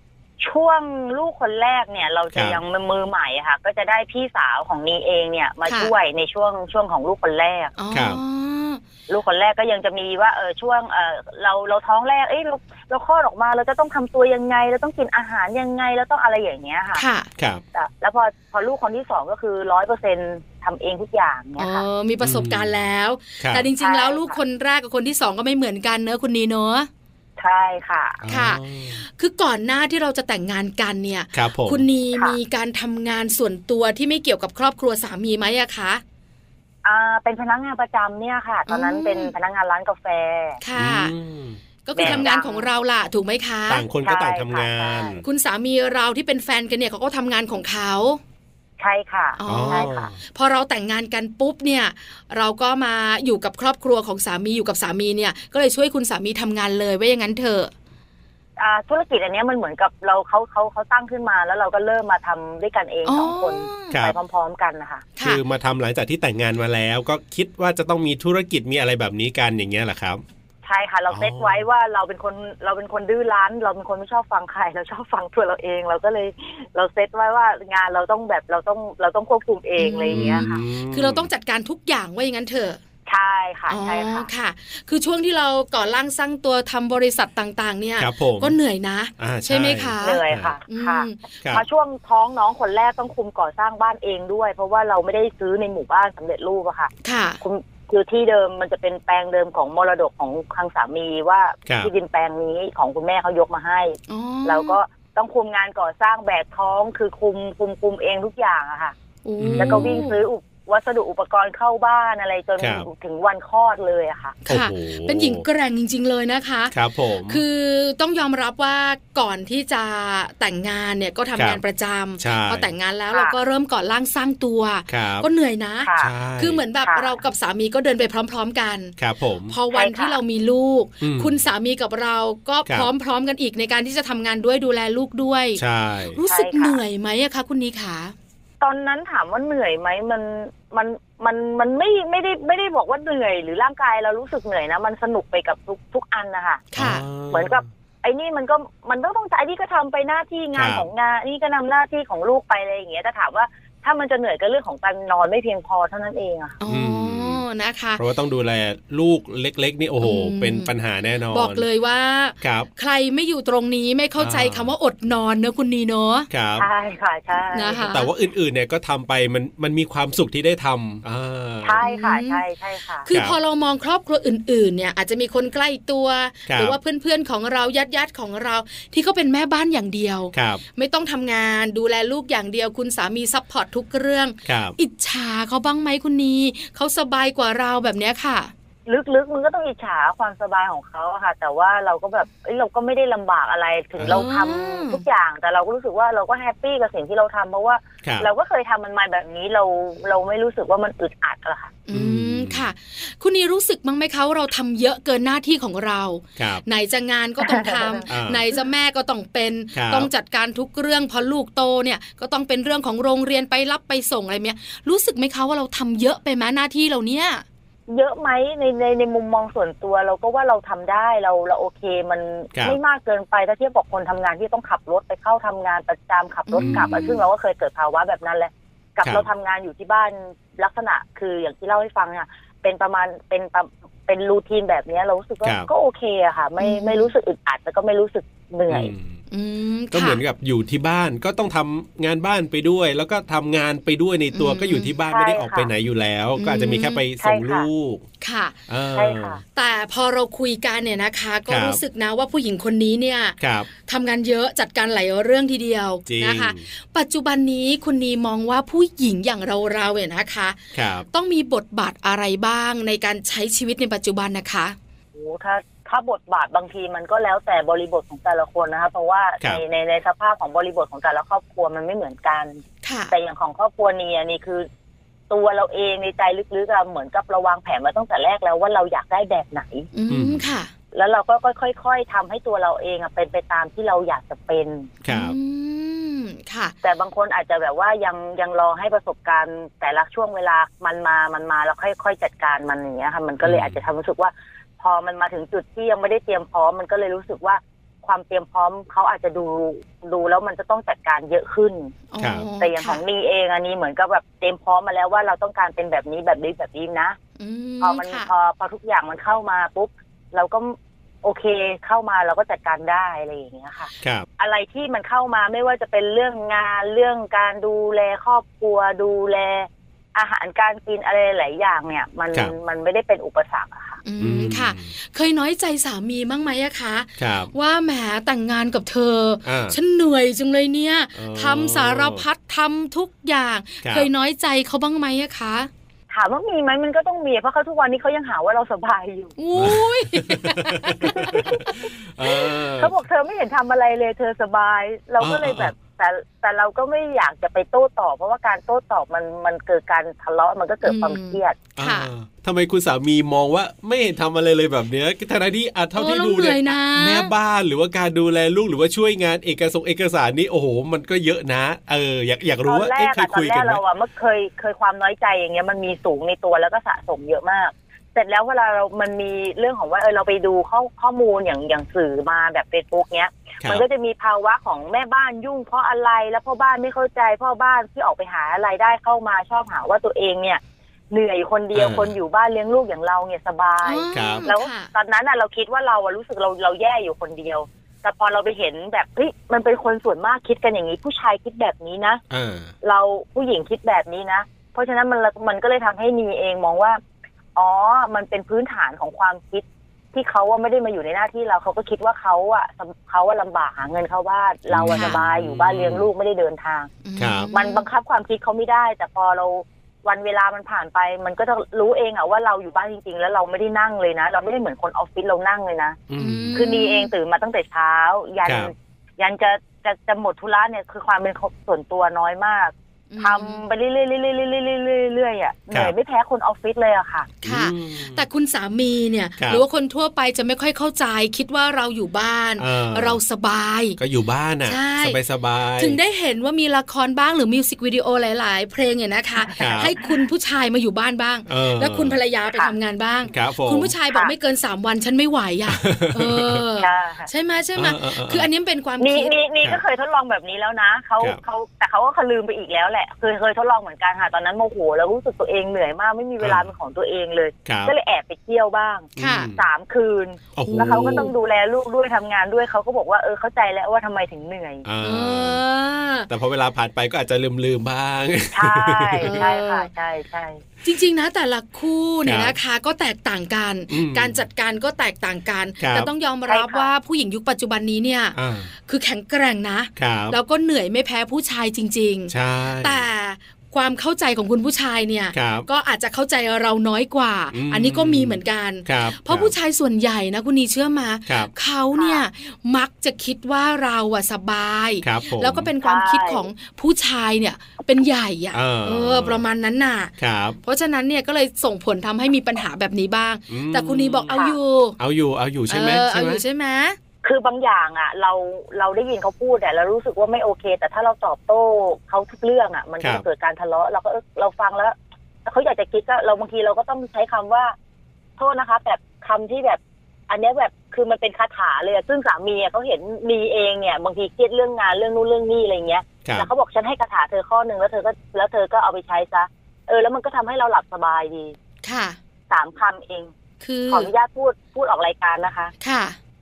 ช่วงลูกคนแรกเนี่ยเราจะยังมือใหม่ค่ะ ก็จะได้พี่สาวของนีเองเนี่ยมา ค่ะ ช่วยในช่วงช่วงของลูกคนแรก อ๋อ ครับ ลูกคนแรกก็ยังจะมีว่าเออช่วงเออเราเราท้องแรกเอ้ยเราเราคลอดออกมาเราจะต้องทำตัวยังไง เราต้องกินอาหารยังไงเราต้องอะไรอย่างเงี้ยค่ะ ค่ะ ครับ แต่แล้วพอพอลูกคนที่สองก็คือร้อยเปอร์เซ็นทำเองทุกอย่าง เอ เนี่ยค่ะ อมีประสบการณ์แล้ว ครับ แต่จริง ๆ แล้ว ใช่ ลูก ค่ะ คนแรกกับคนที่สองก็ไม่เหมือนกันเนอะคุณนีเนอะ ใช่ค่ะ ค่ะ คือก่อนหน้าที่เราจะแต่งงานกันเนี่ย ครับผม คุณนี ค่ะ มีการทำงานส่วนตัวที่ไม่เกี่ยวกับครอบครัวสามีไหมอะคะ อ่าเป็นพนักงานประจำเนี่ยค่ะ ตอนนั้น อืม เป็นพนักงานร้านกาแฟ ค่ะ อืม ก็คือ แบ่ ทำ ง งานของเราล่ะถูกไหมคะ ต่างคนก็ต่างทำงาน คุณสามีเราที่เป็นแฟนกันเนี่ยเขาก็ทำงานของเขา ใช่ค่ะ อ๋อ ใช่ค่ะ พอเราแต่งงานกันปุ๊บเนี่ย เราก็มาอยู่กับครอบครัวของสามีอยู่กับสามีเนี่ย ก็เลยช่วยคุณสามีทำงานเลยว่าอย่างนั้นเถอะ อ่าธุรกิจอันเนี้ยมันเหมือนกับเราเขาเขาเขาตั้งขึ้นมา แล้วเราก็เริ่มมาทำด้วยกันเองสองคน ครับ ไปพร้อม ๆ กันนะคะ ค่ะ คือมาทำหลังจากที่แต่งงานมาแล้ว ก็คิดว่าจะต้องมีธุรกิจมีอะไรแบบนี้กันอย่างเงี้ยเหรอครับ ใช่ค่ะเรา อ๋อ เซตไว้ว่าเราเป็นคนเราเป็นคนดื้อรั้น เราเป็นคนไม่ชอบฟังใคร เราชอบฟังตัวเราเอง เราก็เลยเราเซตไว้ว่างานเราต้องแบบเราต้องเราต้องควบคุมเอง อืม อะไรอย่างเงี้ยค่ะ ม คือเราต้องจัดการทุกอย่างว่าอย่างนั้นเถอะ ใช่ค่ะ อ๋อ ใช่ค่ะ ค่ะ คือช่วงที่เราก่อร่างสร้างตัวทำบริษัทต่างๆ เนี่ย ครับผม ก็เหนื่อยนะ อ่าใช่ ใช่ไหมคะ เหนื่อยค่ะ อื ค่ะ ม ครับ มาช่วงท้องน้องคนแรกต้องคุมก่อสร้างบ้านเองด้วย เพราะว่าเราไม่ได้ซื้อในหมู่บ้านสำเร็จรูปอะค่ะ ค่ะ คุณคือที่เดิมมันจะเป็นแปลงเดิมของมรดกของทางสามีว่า ครับ ที่ดินแปลงนี้ของคุณแม่เขายกมาให้ อ๋อ เราก็ต้องคุมงานก่อสร้างแบกท้องคือคุมคุมคุมเองทุกอย่างอะค่ะ โอ้ แล้วก็วิ่งซื้ออุปวัสดุอุปกรณ์เข้าบ้านอะไรจน ครับ ถึงวันคลอดเลยอะค่ะ โอ้ ค่ะ โห เป็นหญิงแกร่งจริง ๆ เลยนะคะ ครับผม คือต้องยอมรับว่าก่อนที่จะแต่งงานเนี่ยก็ทำ ครับ งานประจำ ใช่ พอแต่งงานแล้ว ค่ะ เราก็เริ่มก่อร่างสร้างตัว ครับ ก็เหนื่อยนะ ค่ะ ใช่ คือเหมือนแบบ ค่ะ เรากับสามีก็เดินไปพร้อม ๆ กัน ครับผม พอวัน ใช่ค่ะ ที่เรามีลูก อืม คุณสามีกับเราก็ ครั พ บ ร้อม ๆ กันอีกในการที่จะทำงานด้วยดูแลลูกด้วย ใช่ รู้สึก ใช่ค่ะ เหนื่อยไหมอะคะคุณนีขา ตอนนั้นถามว่าเหนื่อยไหมมันมันมันมันไม่ไม่ได้ไม่ได้บอกว่าเหนื่อย หรือร่างกายเรารู้สึกเหนื่อยนะมันสนุกไปกับทุกทุกอันนะคะ ค่ะ เหมือนกับ ไอ้นี่มันก็มันต้องต้องไอ้นี่ก็ทำไปหน้าที่งาน ครับ ของงานนี่ก็นำหน้าที่ของลูกไปอะไรอย่างเงี้ยแต่ถามว่าถ้ามันจะเหนื่อยก็เรื่องของการนอนไม่เพียงพอเท่านั้นเองอะค่ะ อ๋อ ม นะคะ เพราะว่าต้องดูแลลูกเล็ก ๆ นี่โอ้โห อืม เป็นปัญหาแน่นอน บอกเลยว่า ครับ ใครไม่อยู่ตรงนี้ไม่เข้าใจคำ อ่า ว่าอดนอนเนอะคุณนีเนอะ ครับ ใช่ค่ะใช่ นะคะ แต่ว่าอื่นๆเนี่ยก็ทำไปมันมันมีความสุขที่ได้ทำอ่า ใช่ค่ะใช่ใช่ค่ะ คือ ครับ พอเรามองครอบครัวอื่นๆ เนี่ยอาจจะมีคนใกล้ตัว ครั ห บ รือว่าเพื่อนๆของเราญาติๆของเรา ที่เขาเป็นแม่บ้านอย่างเดียว ครับ ไม่ต้องทำงานดูแลลูกอย่างเดียว คุณสามีซัพพอร์ตทุกเรื่อง ครับ อิจฉาเขาบ้างไหมคุณนีเขาสบายกว่าเราแบบเนี้ยค่ะ ลึกๆมันก็ต้องอิจฉาความสบายของเขาอะค่ะ แต่ว่าเราก็แบบเอ้ยเราก็ไม่ได้ลำบากอะไรถึงเราทำ อืม ทุกอย่างแต่เราก็รู้สึกว่าเราก็แฮปปี้กับสิ่งที่เราทำเพราะว่า ครับ เราก็เคยทำมันมาแบบนี้เราเราไม่รู้สึกว่ามันอึดอัดอะค่ะ อื อื ม ม ค่ะ คุณนีรู้สึกบ้างไหมคะว่าเราทำเยอะเกินหน้าที่ของเรา ครับ ไหนจะงานก็ต้องท อ่า ำไหนจะแม่ก็ต้องเป็น ครับ ต้องจัดการทุกเรื่องพอลูกโตเนี่ยก็ต้องเป็นเรื่องของโรงเรียนไปรับไปส่งอะไรเนี้ยรู้สึกไหมคะว่าเราทำเยอะไปไหมหน้าที่เราเนี่ย เยอะไหมในในในมุมมองส่วนตัวเราก็ว่าเราทำได้เราเราโอเคมัน ครับ ไม่มากเกินไปถ้าเทียบกับคนทำงานที่ต้องขับรถไปเข้าทำงานประจำขับรถกลับ อืม อ่ะซึ่งเราก็เคยเกิดภาวะแบบนั้นแหละกับ ครับ เราทำงานอยู่ที่บ้านลักษณะคืออย่างที่เล่าให้ฟังเนี่ยเป็นประมาณเป็นประเป็นรูทีนแบบเนี้ยเรารู้สึกว่า ครับ ก็โอเคอะค่ะ ไม่ไม่รู้สึกอึดอัดแล้วก็ไม่รู้สึกเหนื่อย ม อืม ก็เหมือน ค่ะ กับอยู่ที่บ้านก็ต้องทำงานบ้านไปด้วย แล้วก็ทำงานไปด้วยในตัว อืม ก็อยู่ที่บ้านไม่ได้ออก ใช่ค่ะ ไปไหนอยู่แล้ว อืม ก็อาจจะมีแค่ไปส่งลูก ค่ะ อ่า ใช่ค่ะ แต่พอเราคุยกันเนี่ยนะคะ ก็ ครับ รู้สึกนะว่าผู้หญิงคนนี้เนี่ย ครับ ทำงานเยอะจัดการหลายเรื่องทีเดียว จริง นะคะ ปัจจุบันนี้คุณนีมองว่าผู้หญิงอย่างเราเราๆเนี่ยนะคะ ครับ ต้องมีบทบาทอะไรบ้างในการใช้ชีวิตในปัจจุบันนะคะ โอ้ถ้าถ้าบทบาทบางทีมันก็แล้วแต่บริบทของแต่ละคนนะคะเพราะว่าในในในสภาพของบริบทของแต่ละครอบครัวมันไม่เหมือนกัน ค่ะ แต่อย่างของครอบครัวนี้นี่คือ ตัวเราเองในใจลึกๆอะเหมือนกับเระวางแผนมาตั้งแต่แรกแล้วว่าเราอยากได้แบบไหน อืมค่ะ แล้วเราก็ค่อยๆทำให้ตัวเราเองอะเป็นไปตามที่เราอยากจะเป็น ครับ อืมค่ะ แต่บางคนอาจจะแบบว่ายังยังรอให้ประสบการณ์แต่ละช่วงเวลามันมามันมาแล้วค่อยๆจัดการมันอย่างเงี้ยค่ะมันก็เลยอาจจะทำรู้สึกว่า พอมันมาถึงจุดที่ยังไม่ได้เตรียมพร้อม มันก็เลยรู้สึกว่าความเตรียมพร้อมเขาอาจจะดูดูแล้วมันจะต้องจัดการเยอะขึ้น อ๋อ แต่อย่างของ ค่ะ นีเองอันนี้เหมือนกับแบบเตรียมพร้อมมาแล้วว่าเราต้องการเป็นแบบนี้แบบนี้แบบนี้นะ อื พอมัน ค่ะ พอพอทุกอย่างมันเข้ามาปุ๊บเราก็โอเคเข้ามาเราก็จัดการได้อะไรอย่างเงี้ยค่ะ ครับ อะไรที่มันเข้ามาไม่ว่าจะเป็นเรื่องงานเรื่องการดูแลครอบครัว ดูแล อาหารการกินอะไรหลายอย่างเนี่ย มัน ครับ มันไม่ได้เป็นอุปสรรคอะค่ะ อื อื ม ม ค่ะ เคยน้อยใจสามีบ้างไหมอะคะ ครับ ว่าแหมแต่งงานกับเธอ อ่า ฉันเหนื่อยจังเลยเนี่ย อ๋อ ทำสารพัดทำทุกอย่าง ครับ เคยน้อยใจเขาบ้างไหมอะคะ ถามว่ามีไหมมันก็ต้องมีเพราะเขาทุกวันนี้เขายังหาว่าเราสบายอยู่ อุ้ย เออ เขาบอกเธอไม่เห็นทำอะไรเลย เธอสบาย เราก็เลย อ่า แบบแต่แต่เราก็ไม่อยากจะไปโต้ตอบ เพราะว่าการโต้ตอบมันมันเกิดการทะเลาะมันก็เกิดความ อืม เครียด ค่ะ อ่าทำไมคุณสามีมองว่าไม่เห็นทำอะไรเลยแบบเนี้ยทนายที่อ่ะเท่าที่ โอ้ ดู เราเหนื่อยนะ แม่บ้านหรือว่าการดูแลลูกหรือว่าช่วยงานเอกสงเอกสารนี่โอ้โห มันก็เยอะนะ เออ อยากอยากรู้ว่า ตอนแร เอ๊ะ ก เคยคุยอะตอนแร กัน ก ไหม เราอะเมื่อเคยเคยความน้อยใจอย่างเงี้ยมันมีสูงในตัวแล้วก็สะสมเยอะมาก เสร็จแล้วเวลาเรา มันมีเรื่องของว่าเออเราไปดูข้อข้อมูลอย่างอย่างสื่อมาแบบเฟซบุ๊กเนี้ย ครับ มัก็จะมีภาวะของแม่บ้านยุ่งเพราะอะไรแล้วพ่อบ้านไม่เข้าใจพ่อบ้านที่ออกไปหารายได้เข้ามาชอบหาว่าตัวเองเนี่ยเหนื่อยคนเดียว เออ คนอยู่บ้านเลี้ยงลูกอย่างเราเนี่ยสบาย อ๋อ ครับ แล้ว ค่ะ ตอนนั้นน่ะเราคิดว่าเราอะรู้สึกเราเราแย่อยู่คนเดียว แต่พอเราไปเห็นแบบเฮ้ยมันเป็นคนส่วนมากคิดกันอย่างนี้ ผู้ชายคิดแบบนี้นะ อ่า เราผู้หญิงคิดแบบนี้นะ เพราะฉะนั้นมันมันก็เลยทำให้นีเองมองว่า อ๋อ มันเป็นพื้นฐานของความคิด ที่เขาว่าไม่ได้มาอยู่ในหน้าที่เราเขาก็คิดว่าเขาอะเขาว่าลำบากหาเงินเข้าบ้านเราอะ ค่ะ สบายอยู่บ้านเลี้ยงลูกไม่ได้เดินทาง ครับ มันบังคับความคิดเขาไม่ได้ แต่พอเราวันเวลามันผ่านไป มันก็จะรู้เองอะว่าเราอยู่บ้านจริง ๆ แล้วเราไม่ได้นั่งเลยนะ เราไม่ได้เหมือนคนออฟฟิศเรานั่งเลยนะ อืม ม คือนีเองตื่นมาตั้งแต่เช้า ยัน ครับ ยันจะจะจะหมดธุระเนี่ยคือความเป็นส่วนตัวน้อยมาก ทำไปเรื่อยๆเรื่อยๆเรื่อยๆเรื่อยๆเรื่อยๆเรื่อยๆอ่ะเหนื่อยไม่แพ้คนออฟฟิศเลยอะค่ะ ค่ะ อืม แต่คุณสามีเนี่ย ครับ หรือว่าคนทั่วไปจะไม่ค่อยเข้าใจ คิดว่าเราอยู่บ้าน ออ เราสบาย ก็อยู่บ้านอ่ะ ใช่ สบายสบายๆ ถึงได้เห็นว่ามีละครบ้างหรือมิวสิกวิดีโอหลาย ๆ เพลงเนี่ยนะคะ ครับ ให้คุณผู้ชายมาอยู่บ้านบ้าง เออ แล้วคุณภรรยาไปทำงานบ้าง ครับผม คุณผู้ชายบอก ค่ะ ไม่เกิน 3 วันฉันไม่ไหวอ่ะเออ ใช่ค่ะ ใช่ไหมใช่ไหม เออเออเออ คืออันนี้มันเป็นความ มี คิด มีมี ครั ก็ บ เคยทดลองแบบนี้แล้วนะเขา ครับ เขาแต่เขาก็ลืมไปอีกแล้วแหละคือเคยทดลองเหมือนกันค่ะตอนนั้นโมโหแล้วรู้สึกตัวเองเหนื่อยมากไม่มีเวลาเป็นของตัวเองเลย ครับ ก็เลยแอบไปเที่ยวบ้าง ค่ะ อืม สามคืน โอ้โห แล้วเขาก็ต้องดูแลลูกด้วยทำงานด้วยเขาก็บอกว่าเออเข้าใจแล้วว่าทำไมถึง เหนื่อย อ่า เออ แต่พอเวลาผ่านไปก็อาจจะลืมลืมๆบ้าง ใช่ใช่ค่ะใช่ใช่ จริงๆนะแต่ละคู่เนี่ย ครับ นะคะก็แตกต่างกัน อืม การจัดการก็แตกต่างกัน ครับ แต่ต้องยอมรับ ใช่ค่ะ ว่าผู้หญิงยุคปัจจุบันนี้เนี่ย อ่า คือแข็งแกร่งนะ ครับ แล้วก็เหนื่อยไม่แพ้ผู้ชายจริง ใช่ ๆ แต่ความเข้าใจของคุณผู้ชายเนี่ย ครับ ก็อาจจะเข้าใจเราน้อยกว่า อืม อันนี้ก็มีเหมือนกัน ครับ เพราะผู้ชายส่วนใหญ่นะคุณนีเชื่อมา ครับ เขาเนี่ยมักจะคิดว่าเราอะสบาย ครับผม แล้วก็เป็นความคิดของผู้ชายเนี่ยเป็นใหญ่อะ เออ เออ ประมาณนั้นน่ะ ครับ เพราะฉะนั้นเนี่ยก็เลยส่งผลทำให้มีปัญหาแบบนี้บ้าง อืม แต่คุณนีบอกเอาอยู่ เอาอยู่เอาอยู่ใช่ไหม เออเอา ใช่ไห อ ม ยู่ใช่ไหม คือบางอย่างอ่ะ เราเราได้ยินเขาพูดแต่เรารู้สึกว่าไม่โอเค แต่ถ้าเราตอบโต้เขาทุกเรื่องอ่ะ มันก็ ครั จะ บ เกิดการทะเลาะเราก็เออเราฟังแล้วแล้วเขาอยากจะคิดก็เราบางทีเราก็ต้องใช้คำว่า โทษนะคะ แบบคำที่แบบ อันเนี้ยแบบคือมันเป็นคาถาเลยอะซึ่งสามีอะเขาเห็นมีเองเนี่ยบางทีเครียดเรื่องงานเรื่องนู้นเรื่องนี้อะไรเงี้ย ครั แต่ บ เขาบอกฉันให้คาถาเธอข้อหนึ่งแล้วเธอก็แล้วเธอก็เอาไปใช้ซะเออแล้วมันก็ทำให้เราหลับสบายดี ค่ะ สามคำเอง คือ ขออนุญาตพูดพูดออกรายการนะคะ ค่ะ